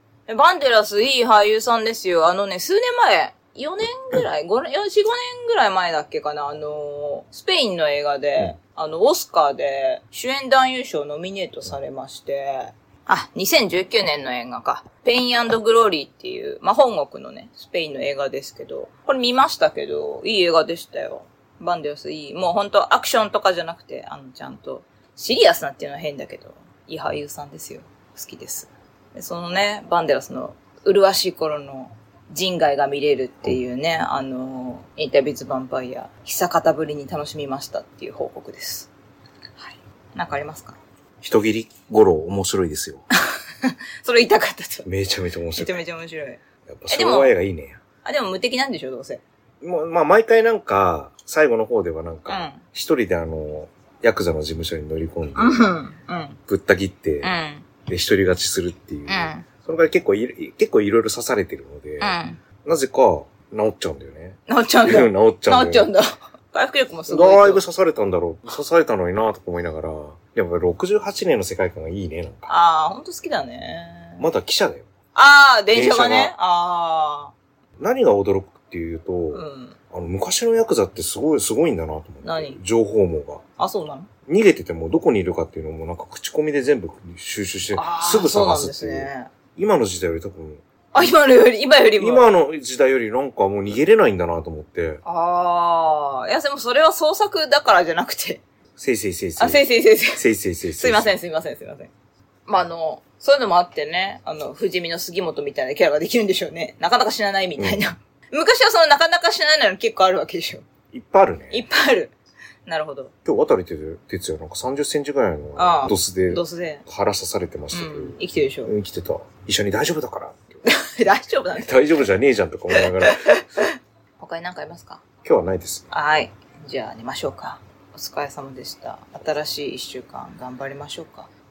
バンデラスいい俳優さんですよ。あのね、数年前、4年ぐらい、5、4、5年ぐらい前だっけかな、あのースペインの映画で、あの、オスカーで主演男優賞ノミネートされまして、あ、2019年の映画か。ペイングローリーっていう、まあ、本国のね、スペインの映画ですけど、これ見ましたけど、いい映画でしたよ。バンデオスいい。もうほんとアクションとかじゃなくて、あの、ちゃんと、シリアスなっていうのは変だけど、いい俳優さんですよ。好きです。でそのね、バンデラスの麗しい頃の人外が見れるっていうね、あの、インタビューズヴァンパイア、久方ぶりに楽しみましたっていう報告です。はい。なんかありますか人斬り五郎面白い ですよ。それ言いたかったと。めちゃめちゃ面め白いち。ゃめちゃ面白い。やっぱ昭和映画いいね。あ、でも無敵なんでしょ、どうせ。もうまあ毎回なんか、最後の方ではなんうん。か、一人であの、ヤクザの事務所に乗り込んで、うん。うん。ぶった切って、うん。で、一人勝ちするっていう。うん。そのからい結構い、結構いろいろ刺されてるので、うん。なぜか、治っちゃうんだよね。 治っちゃうんだ。治治っちゃうんっだちゃようん。だ。回復力もすごいと。だいぶ刺されたんだろう。刺されたのになとか思いながら、やっぱ68年の世界観がいいね、なんか。ああ、ほんと好きだね。まだ記者だよ。ああ、電車が電車ねが。あ何が驚くっていうと、あ。うん。あの、昔のヤクザってすごい、すごいんだなと思って。何情報網が。あ、そうなの逃げててもどこにいるかっていうのもなんか口コミで全部収集してああ、すぐ探そうなんですすっていう。ね。今の時代より多分、あ、今のより、今よりも。今の時代よりなんかもう逃げれないんだなと思って、ああ。いや、でもそれは創作だからじゃな くて。せいせいせいせい。あ、せいせいせいせい。せいせいせいせい。すいません。ん、すいません、すいません。まあ、あの、そういうのもあってね、あの、不死身の杉本みたいなキャラができるんでしょうね。なかなか死なないみたいな。 昔はそのなかなか死なないの結構あるわけでしょ。いっぱいあるね。いっぱいある。なるほど。今日渡りてる哲也なんか30センチぐらいのああドスでどうせ、腹刺されてまうしたけど、ん、生きてるでしょ。 うん生きてた。医者に大丈夫だから。大丈夫なんです。 大丈夫じゃねえじゃんとか思いなが ら、今他に何かありますか日はないです。はい。じゃあ寝ましょうか。お疲れ様でした。新しい一週間頑張りましょうか。